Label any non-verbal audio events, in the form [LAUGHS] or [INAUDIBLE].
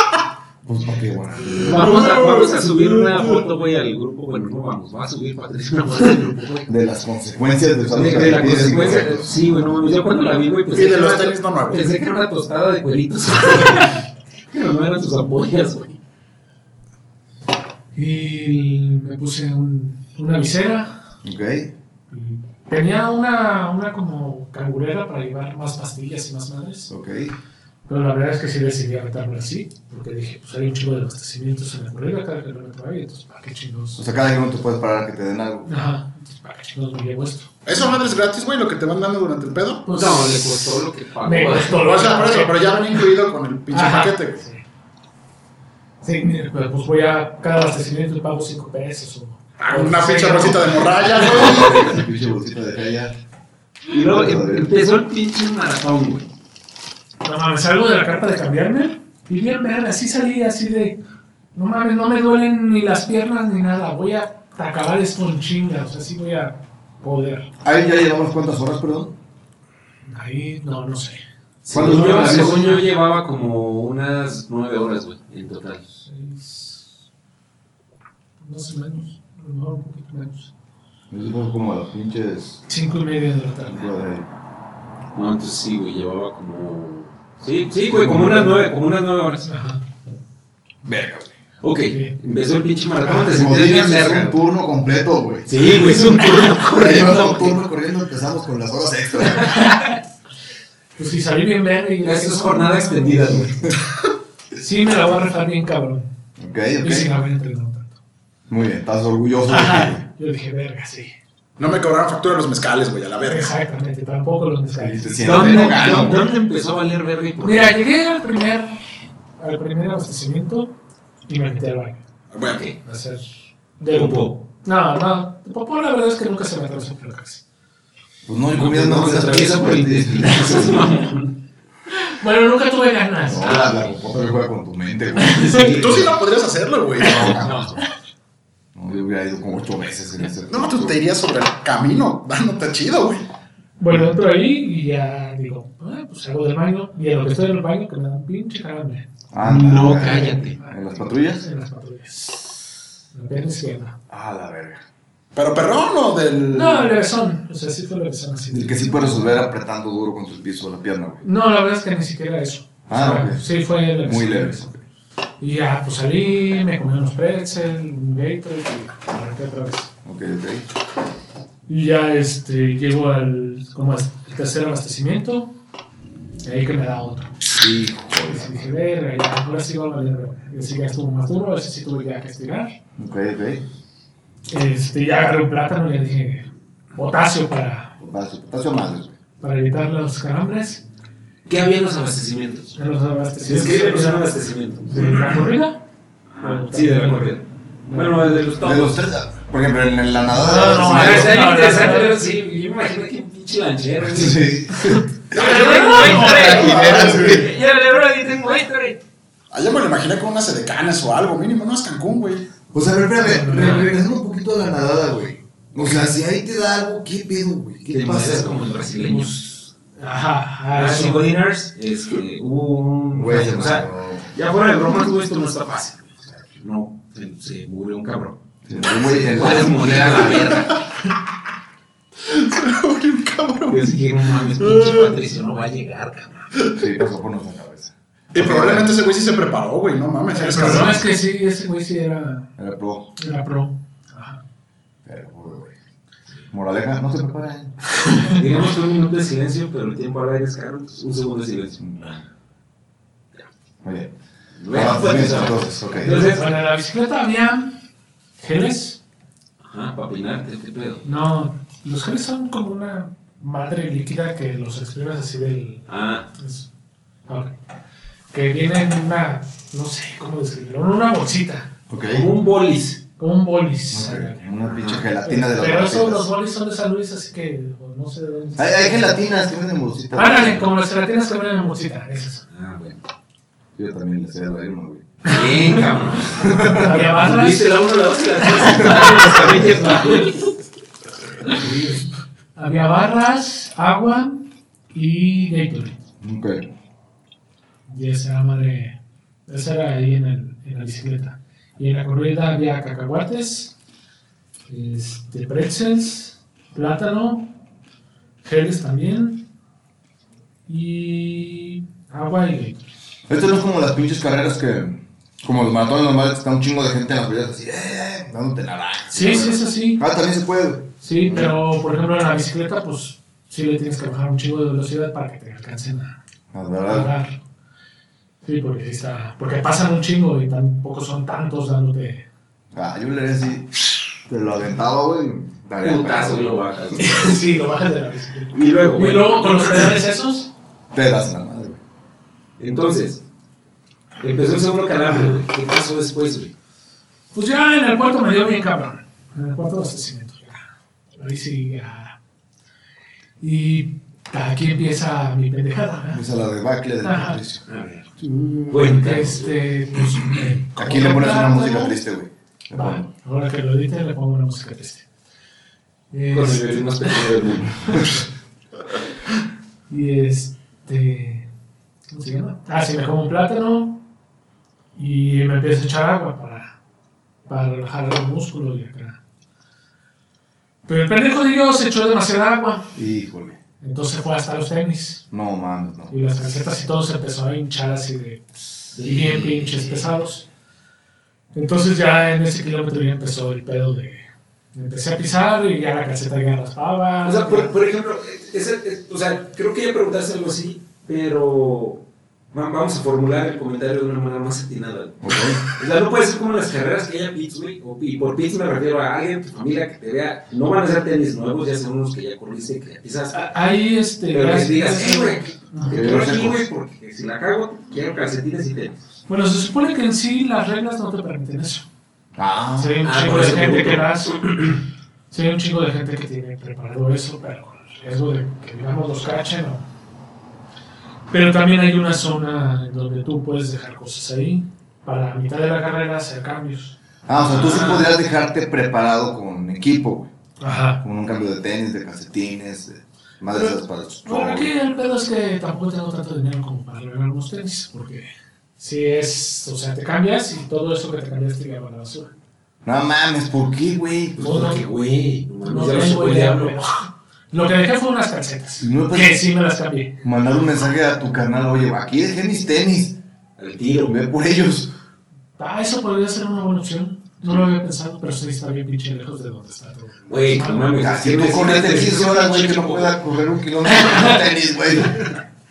Pues para qué, güey. Vamos a, vamos a subir una foto, güey, al grupo. Bueno, no vamos, va a subir Patricia una foto al grupo, güey. De las consecuencias de usar los De, de la calcetines consecuencia. incorrectos. Sí, güey, no mames. Yo cuando la vi, güey, pensé Y de que los era- tenis no nuevos. Pensé que era una tostada de [LAUGHS] cueritos. Pero no eran sus ampollas, güey. Y me puse un- una visera. Ok. y Tenía una, una como cangurera para llevar más pastillas y más madres. Ok. Pero la verdad es que sí decidí aventarme así. Porque dije, pues hay un chingo de abastecimientos en la carrera cada que no me trae. Entonces, ¿para qué O chingados? sea, cada que no te puedes parar a que te den algo. Ajá, entonces, ¿para qué chingados me llevo esto? Eso madre es gratis, güey, lo que te van dando durante el pedo. No, Pues, le costó lo que pagó. Me güey. costó O lo sea, por eso, pero ya venía incluido con el pinche Ajá. paquete, güey. Sí. Sí, mira, pues pues, voy a cada abastecimiento le pago 5 pesos o... Ah, o Una seis, pinche ¿no? rosita de morralla, güey. Esa [LAUGHS] pinche bolsita de jaya. Y luego em- empezó el pinche maratón, güey. No mames, salgo de la carpa de cambiarme y bien verga, así salí así de no mames, no me duelen ni las piernas ni nada, voy a acabar esto en chingas, o sea, sí voy a poder. Ahí ya llevamos cuántas horas, perdón. Ahí no, no sé. ¿Cuántos Según yo- horas? según yo llevaba como unas nueve horas, güey, en total. Seis, no sé menos, a lo mejor un poquito menos. Yo supongo como a las pinches. Cinco y media de la tarde. cinco de- No, entonces sí, güey, llevaba como... Sí, sí, güey, como unas nueve, como unas nueve horas. Ajá. Verga, güey. Ok, Sí. empezó el pinche maratón, te Como sentías bien dices, es Pues, un verga. turno completo, güey. [LAUGHS] Sí, güey, es un turno Llevamos corriendo. un turno corriendo, empezamos con las horas extra. güey. Pues sí, salí bien verga y... Esto es jornada extendida, güey. Sí, me la voy a rejar bien cabrón. Ok, Y sin ok. haber entrenado tanto. Muy bien, estás orgulloso de ti, güey. Ajá. Yo dije, verga, sí. No me cobraron factura los mezcales, güey, a la verga. Exactamente, tampoco los Y necesarios. te sientes ¿Dónde, enojado, dónde- güey. dónde empezó a valer verga y por qué? Mira, llegué al primer, al primer abastecimiento y me metí al baño. Bueno, Ok, A hacer de de popó. grupo. No, no, de popó la verdad es que nunca se me atravesó por la cabeza. Pues no, yo No, comida no se se atraviesa por el intestino. Eso es mamón. Bueno, nunca tuve ganas. No, la, la comporta que juega con tu mente, güey. tú sí no podrías hacerlo, güey. No, yo hubiera ido como ocho veces en ese. No, tú te irías sobre el camino, dándote chido, güey. Bueno, entro ahí y ya digo, ah, pues salgo del baño y a lo que estoy en el baño que me dan pinche cagambre Anda, Ah, No, güey. cállate. Ah, ¿En las patrullas? en las patrullas. En La pierna izquierda. Ah, la verga. Pero perrón o del. No, levesón. O sea, sí fue levesón así. El que sí puede resolver apretando duro con sus pisos la pierna, güey. No, la verdad es que ni siquiera eso. Ah, O sea, ok. Sí, fue leve. Muy leves. ok. Y ya, pues salí, me comí unos pretzel, un Gatorade y arranqué otra vez. Ok, ok. Y ya este, llego al como al tercer abastecimiento. Y ahí que me da otro. Y Híjole. dije, verga, ya, ahora sí va a valer verga. Y así ya estuvo más duro, a ver si tuve ya que estirar. Ok, ok. Este, ya agarré un plátano y le dije, potasio para, Potasio, potasio madre, güey. para evitar los calambres. ¿Qué había en los abastecimientos? Ya los abastecimientos. Describe los abastecimientos. ¿De la corrida? Sí, de la corrida. Bueno, de los De los todos. tres, ah, por ejemplo, en, en la nadada. No, no, sí, Ah, mames. está bien No, no, interesante, no. pero sí, yo imagino que un pinche lanchero. güey. Sí. [LAUGHS] Yo me lo llevo en Trajineras, Gatorade. güey. Yo me lo llevo en Gatorade. Allá me lo imaginé con unas sedecanes o algo, mínimo, no es Cancún, güey. O sea, a ver, espérame, re- regresemos un poquito a la nadada, güey. O sea, si ahí te da algo, ¿qué pedo, güey? ¿Qué Te pasas pasa? como el brasileño. Ajá, ajá, A los eso. Godiners, este, hubo un. Güey, o sea, ya fuera de broma, tú esto no está fácil. No, se, se murió un cabrón. güey, el- Puedes morir a la verga. un cabrón. Yo dije, no mames, pinche Patricio no va a llegar, cabrón. Sí, pasó por nuestra cabeza. Y probablemente ese güey sí se preparó, güey, no mames, eres Pero no, cabrón. es que sí, ese güey sí era, Era pro. era pro. Ajá. Pero, güey. Moraleja, no se eh. preparen. Digamos un minuto de silencio, pero el tiempo ahora es caro. entonces Un segundo de silencio. Muy bien. Ah, Bueno, Ah, pues, tienes o sea, entonces, ok. Entonces, Bueno, en la bicicleta había geles. ajá, ah, para peinarte, qué pedo. No, los geles son como una madre líquida que los exprimes así del... Ah, es- ok. Que viene en una, no sé cómo describirlo, en una bolsita, Ok. como un bolis. como un bolis. Ok, Una pinche gelatina de las Pero eso, los bolsitas. bolis son de San Luis, así que pues, no sé de dónde. Hay, hay gelatinas que venden bolsitas. Ándale, como las gelatinas que venden en bolsita, [LAUGHS] esas. Ah, bueno. Yo también le sé a Irma, güey. Bien, cabrón. Había barras, Viste la 1, la 2 y la [LAUGHS] 3. había barras, agua y Gatorade. Ok. Y esa era madre, esa era ahí en, el, en la bicicleta. Y en la corrida había cacahuates, este, pretzels, plátano, geles también, y agua y Gatorade. Esto no es como las pinches carreras que. Como los maratones normales, que está un chingo de gente en las peleas así, eh, dándote la raja. Sí, sí, eso sí. Ah, también se puede, güey. Sí, pero por ejemplo en la bicicleta, pues sí le tienes que bajar un chingo de velocidad para que te alcancen a Ah, de verdad. pagar. Sí, porque sí está. Porque pasan un chingo y tampoco son tantos dándote. [LAUGHS] Ah, yo le decía así. Te lo aventaba, güey. daría el Putazo y pedazo. lo bajas. sí, lo bajas de la bicicleta. Y luego, Y bueno. luego con los pedales esos. Te das la madre, güey. Entonces, empezó el segundo calambre, güey. ¿Qué pasó después, güey? Pues ya en el cuarto me dio bien cabrón. En el cuarto abastecimiento, ya. Ahí sí, ya. Y aquí empieza mi pendejada, ¿verdad? Esa es la debacle del Ajá. Patricio. A ver. Cuenta. Este, pues. me Aquí le pones una plátano. música triste, güey. Le Va, pongo. ahora que lo edite le pongo una música triste. Este, Con el Es- violín más pequeño del mundo. y este. ¿Cómo se llama? Ah, sí, me como un plátano y me empiezo a echar agua para, para relajar el músculo y acá. Pero el pendejo de Dios echó demasiada agua, Híjole. entonces fue hasta los tenis No mames, no. y las calcetas y todo se empezó a hinchar así de y bien pinches pesados. Entonces ya en ese kilómetro ya empezó el pedo de... Empecé a pisar y ya la calceta ya raspaba. O sea, por, por ejemplo, ese- eh, o sea, creo que ya preguntaste algo así, pero va- vamos a formular el comentario de una manera más atinada. Ok. O sea, no puede ser como en las carreras que haya pits, güey. o- Y por pits me refiero a alguien, tu familia que te vea. No van a ser tenis nuevos, ya son unos que ya corriste, que ya pisaste. A- Ahí este... Pero ya- que digas, "Eh, güey, Ajá. que Que quiero no aquí, sepas. güey, porque si la cago, quiero calcetines y tenis. Bueno, se supone que en sí las reglas no te permiten eso. Ah, Sí, hay un Ah, chingo por de eso gente pregunto. que das... Sí, hay un chingo de gente que tiene preparado eso, pero con el riesgo de que, digamos, los cachen o... Pero también hay una zona en donde tú puedes dejar cosas ahí para la mitad de la carrera hacer cambios. Ah, o sea, tú sí podrías dejarte preparado con equipo, güey. Ajá. Con un cambio de tenis, de calcetines, de madres esas para los Bueno, aquí el pedo es que tampoco tengo tanto dinero como para regalar unos tenis, porque si es, o sea, te cambias y todo eso que te cambiaste ya va a la basura. No mames, ¿por qué, güey? Pues, Pues porque, güey, no mames, ya lo supo el idea, diablo. pero- Lo que dejé fue unas calcetas. No, pues- que sí me las cambié. Mandar un mensaje a tu canal, oye, aquí dejé mis tenis. Al tiro. Ve por ellos. Ah, eso podría ser una buena opción. No lo había pensado, pero sí está bien pinche lejos de donde está todo. Güey, no mames. Casi es no que corres de Pues, sí, 10 sí, horas, güey, que chico. no pueda correr un kilómetro con [LAUGHS] tenis, güey. Yo